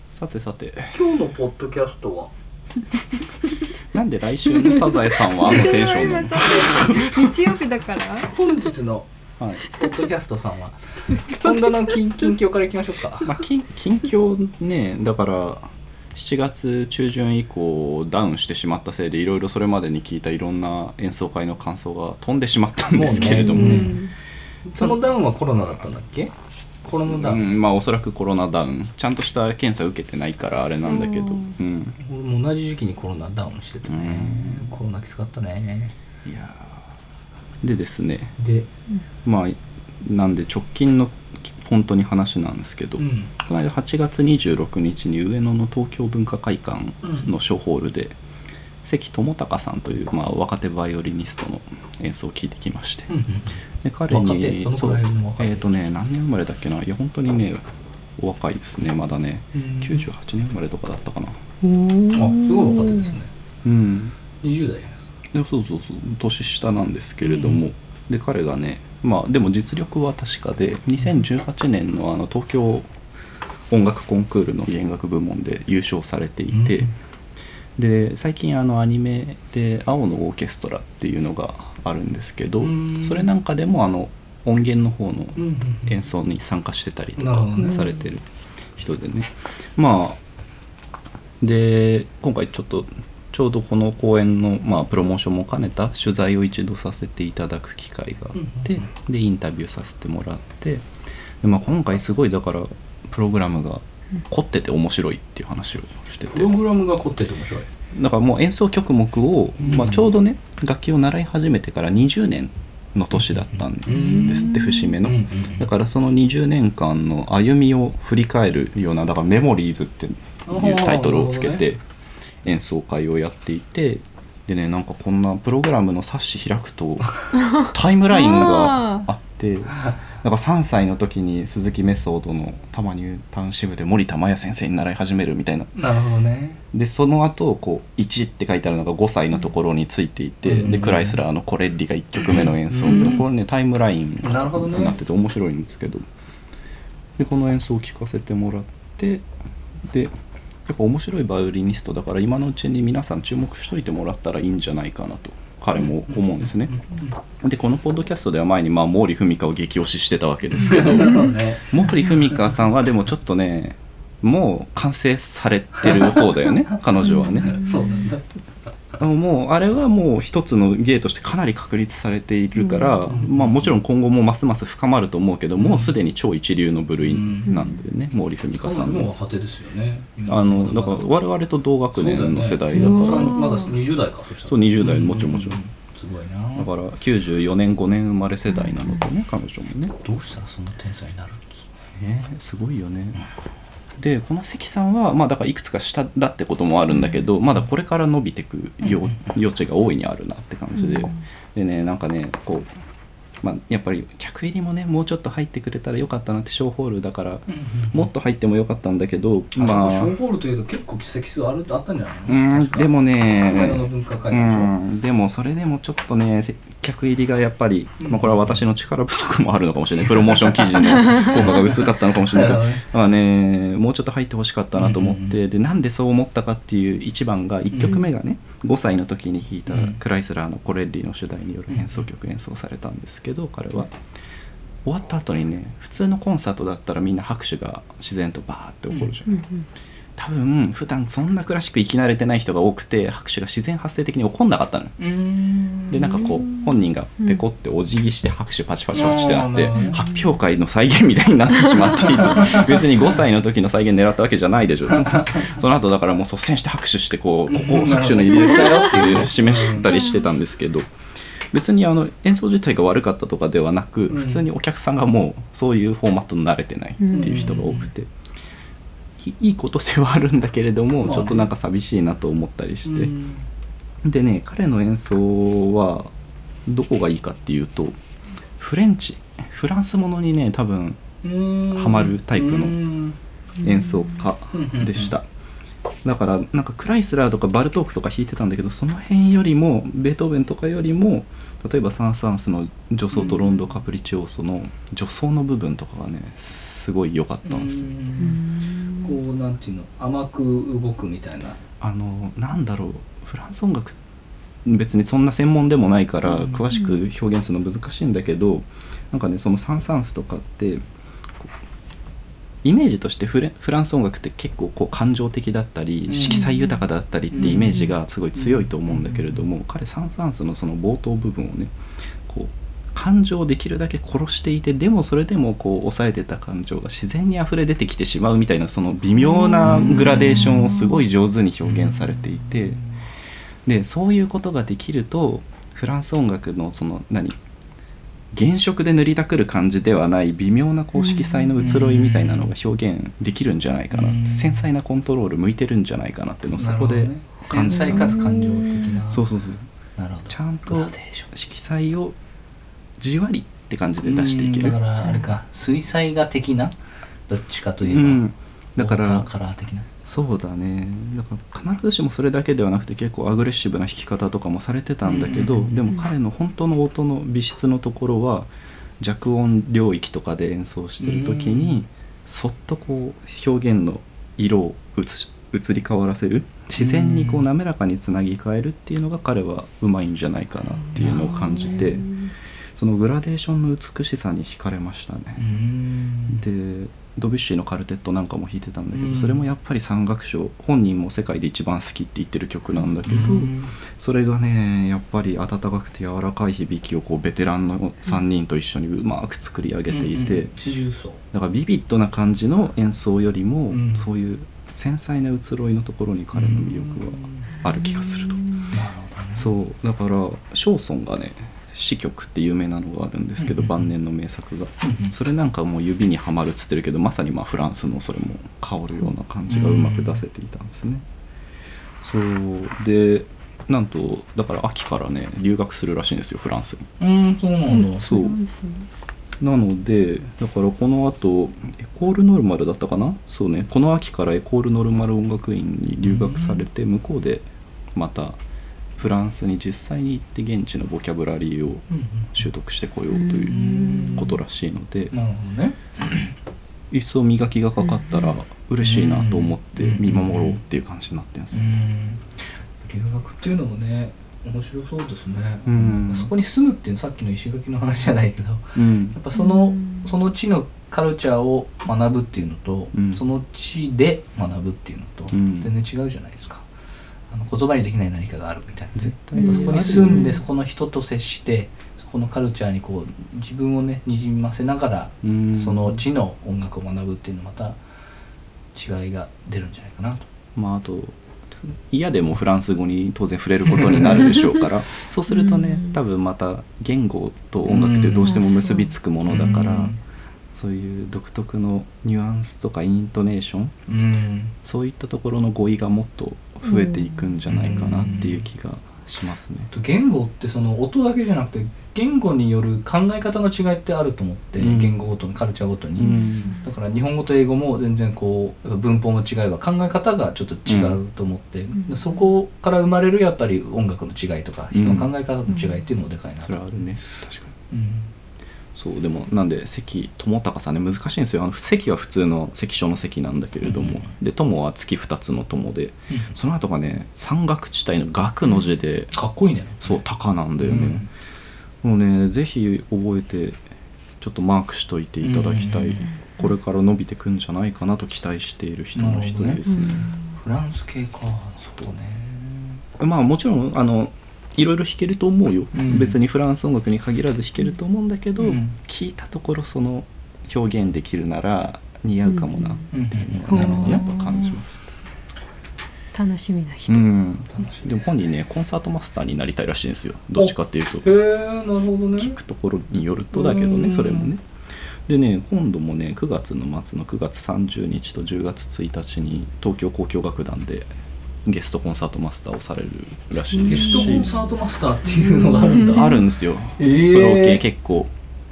さてさて今日のポッドキャストはなんで来週のサザエさんはあのテンション な今さ日曜日だから本日のの、はいポッドキャストさんは 本田の近近況からいきましょうかまあ、近近況ねだから7月中旬以降ダウンしてしまったせいでいろいろそれまでに聞いたいろんな演奏会の感想が飛んでしまったんですけれどももうねうんそのダウンはコロナだったんだっけコロナダウうン、んまあおそらくコロナダウンちゃんとした検査受けてないからあれなんだけど、うんうん、俺も同じ時期にコロナダウンしてたねコロナきつかったねいやーでですねでまあなんで直近の本当に話なんですけど、うんこの間8月26日に上野の東京文化会館のショーホールで、関智隆さんという、まあ、若手バイオリニストの演奏を聴いてきまして、うんで彼に若手どのくらいの若手そうえっ、とね何年生まれだっけないや本当にねお若いですねまだねうん98年生まれとかだったかなあすごい若手ですねうん20代じゃないですかいやそうそうそう年下なんですけれども、で彼がねまあでも実力は確かで2018年のあの東京音楽コンクールの弦楽部門で優勝されていて、うんで最近あのアニメで「青のオーケストラ」っていうのがあるんですけど、うんそれなんかでもあの音源の方のうんうんうん演奏に参加してたりとなるかほどねされてる人でねまあで今回ちょっとちょうどこの公演の、まあ、プロモーションも兼ねた取材を一度させていただく機会があって、うんうんでインタビューさせてもらってで、まあ、今回すごいだからプログラムが凝ってて面白いっていう話をしててプログラムが凝ってて面白いだからもう演奏曲目を、うんまあ、ちょうどね楽器を習い始めてから20年の年だったんですってうん節目の。うんうんだからその20年間の歩みを振り返るようなだから「メモリーズ」っていうタイトルをつけあーなるて演奏会をやっていてでねなんかこんなプログラムの冊子開くと タイムラインがあってなんか3歳の時に鈴木メソードの多摩ニュータウン支部で森田真也先生に習い始めるみたいななるほどねでその後こう1って書いてあるのが5歳のところについていて、うんでクライスラーのコレッリが1曲目の演奏で、うんこれねタイムラインになるほどねなってて面白いんですけどでこの演奏を聴かせてもらってでやっぱ面白いバイオリニストだから今のうちに皆さん注目しといてもらったらいいんじゃないかなと彼も思うんですね。でこのポッドキャストでは前にまあ毛利文香を激推ししてたわけ ですけどなるほどね毛利文香さんはでもちょっとねもう完成されてる方だよね彼女はねそうなんだもうあれはもう一つの芸としてかなり確立されているから、うんまあ、もちろん今後もますます深まると思うけど、もうすでに超一流の部類なんでね、毛利文彼香さ女んもも若手ですよねあのだから我々と同学年の世代だからそうだよねまだ20代かそしたらそう20代もちろんもちろんうううすごいなだから94年5年生まれ世代なのでね彼女もね。どうしたらそんな天才になるねすごいよね。でこの関さんはまあだからいくつか下だってこともあるんだけどまだこれから伸びてくようん余地が大いにあるなって感じでうんでねなんかねこう、まあ、やっぱり客入りもねもうちょっと入ってくれたらよかったなって小ホールだからもっと入ってもよかったんだけどままああそこ小ホールというと結構席数あるあったんじゃないうのんでも北海道のね文化会うでしょんでもそれでもちょっとねせ客入りがやっぱり、まあ、これは私の力不足もあるのかもしれないプロモーション記事の 効果が薄かったのかもしれないけどなるほまあねもうちょっと入ってほしかったなと思って、うんうんうでなんでそう思ったかっていう一番が1曲目がね、5歳の時に弾いたうんクライスラーのコレッリの主題による演奏曲演奏されたんですけど彼は終わった後にね普通のコンサートだったらみんな拍手が自然とバーって起こるじゃんう、ん多分普段そんなクラシック生き慣れてない人が多くて拍手が自然発生的に起こんなかったのようんでなんかこう本人がペコってお辞儀して拍手パチパチパチってなって発表会の再現みたいになってしまっていて別に5歳の時の再現狙ったわけじゃないでしょ その後だからもう率先して拍手してこうここ拍手の入りですよっていう示したりしてたんですけど別にあの演奏自体が悪かったとかではなくうん普通にお客さんがもうそういうフォーマットに慣れてないっていう人が多くて。いいいことではあるんだけれども、まあねちょっとなんか寂しいなと思ったりして、うんでね彼の演奏はどこがいいかっていうとフレンチフランスものにね多分うんハマるタイプのうん演奏家でした、だからなんかクライスラーとかバルトークとか弾いてたんだけどその辺よりもベートーベンとかよりも例えばサン・サーンスの女装とロンド・カプリチオーソの女装の部分とかがねすごい良かったんですよ、うんこうなんていうの甘く動くみたいなあのなんだろうフランス音楽別にそんな専門でもないからうん詳しく表現するの難しいんだけど、なんかねそのサン・サンスとかってこうイメージとしてフレフランス音楽って結構こう感情的だったり、うん色彩豊かだったりってイメージがすごい強いと思うんだけれども、彼サン・サンスのその冒頭部分をねこう感情をできるだけ殺していてでもそれでもこう抑えてた感情が自然に溢れ出てきてしまうみたいなその微妙なグラデーションをすごい上手に表現されていてでそういうことができるとフランス音楽のその何原色で塗りたくる感じではない微妙なこう色彩の移ろいみたいなのが表現できるんじゃないかなうん繊細なコントロール向いてるんじゃないかなっていうのをそなこるでほどね感繊じた細かつ感情的なそうそうそうなるほどちゃんとグラデーション色彩をじわりって感じで出していけうるんだからあれか水彩画的などっちかといえうば、ん、だかウォーらターカラー的なそうだねだから必ずしもそれだけではなくて結構アグレッシブな弾き方とかもされてたんだけど、うんうんうんでも彼の本当の音の美質のところは弱音領域とかで演奏してる時に、うんそっとこう表現の色を移し移り変わらせる自然にこううん滑らかにつなぎ替えるっていうのが彼はうまいんじゃないかなっていうのを感じて、そのグラデーションの美しさに惹かれましたね。うーんでドビュッシーのカルテットなんかも弾いてたんだけど、うんそれもやっぱり三楽章本人も世界で一番好きって言ってる曲なんだけど、うんそれがねやっぱり温かくて柔らかい響きをこうベテランの3人と一緒にうまく作り上げていて、うんうん四重奏だからビビッドな感じの演奏よりも、うんそういう繊細な移ろいのところに彼の魅力うんはある気がすると。なるほどねそうだからショーソンがね詩曲って有名なのがあるんですけど、うんうん晩年の名作が、うんうんそれなんかもう指にはまるっつってるけどまさにまあフランスのそれも香るような感じがうまく出せていたんですね、そうでなんとだから秋からね留学するらしいんですよフランスにうんそうなんだそうなのでだからこのあとエコールノルマルだったかなそうねこの秋からエコールノルマル音楽院に留学されて、向こうでまたフランスに実際に行って現地のボキャブラリーをうんうん習得してこようということらしいので、なるほどね一層磨きがかかったら嬉しいなと思ってうん見守ろうっていう感じになってるんですうよ、ん留学っていうのもね面白そうですね、うんそこに住むっていうのさっきの石垣の話じゃないけどやうんっぱその、うんその地のカルチャーを学ぶっていうのと、うんその地で学ぶっていうのと、うん全然違うじゃないですかあの言葉にできない何かがあるみたいな絶対やっぱそこに住んでうんそこの人と接してそこのカルチャーにこう自分をねにじませながらうんその地の音楽を学ぶっていうのはまた違いが出るんじゃないかなと。まああと嫌でもフランス語に当然触れることになるでしょうから そうするとねうん多分また言語と音楽ってどうしても結びつくものだから、そういう独特のニュアンスとかイントネーションうん、うんそういったところの語彙がもっと増えていくんじゃないかなっていう気がしますね。と言語ってその音だけじゃなくて言語による考え方の違いってあると思って、うん言語ごとにカルチャーごとに、うんだから日本語と英語も全然こうやっぱ文法も違えば考え方がちょっと違うと思って、うんそこから生まれるやっぱり音楽の違いとかうん人の考え方の違いっていうのもでかいなそと、れはあるね確かにうんそうでもなんで関友高さんね難しいんですよあの関は普通の関所の関なんだけれども、で友は月2つの友でその後がね山岳地帯の岳の字で、かっこいいねそう高なんだようねん、もうねぜひ覚えてちょっとマークしといていただきたい、うんこれから伸びてくんじゃないかなと期待している人の一人ですねフランス系かそうねまあもちろんあのいろいろ弾けると思うよ、うん別にフランス音楽に限らず弾けると思うんだけど、うん聞いたところその表現できるなら似合うかもなっていううんのはね、うんやっぱ感じます、楽しみな人う。ん、楽しいでも本人ねコンサートマスターになりたいらしいんですよどっちかっていうとへえなるほどね聞くところによるとだけどねうんそれもねでね今度もね9月の末の9月30日と10月1日に東京交響楽団でゲストコンサートマスターをされるらしいゲですスしトコンサートマスターっていうのがあるんだ、あるんですよえープロ系結構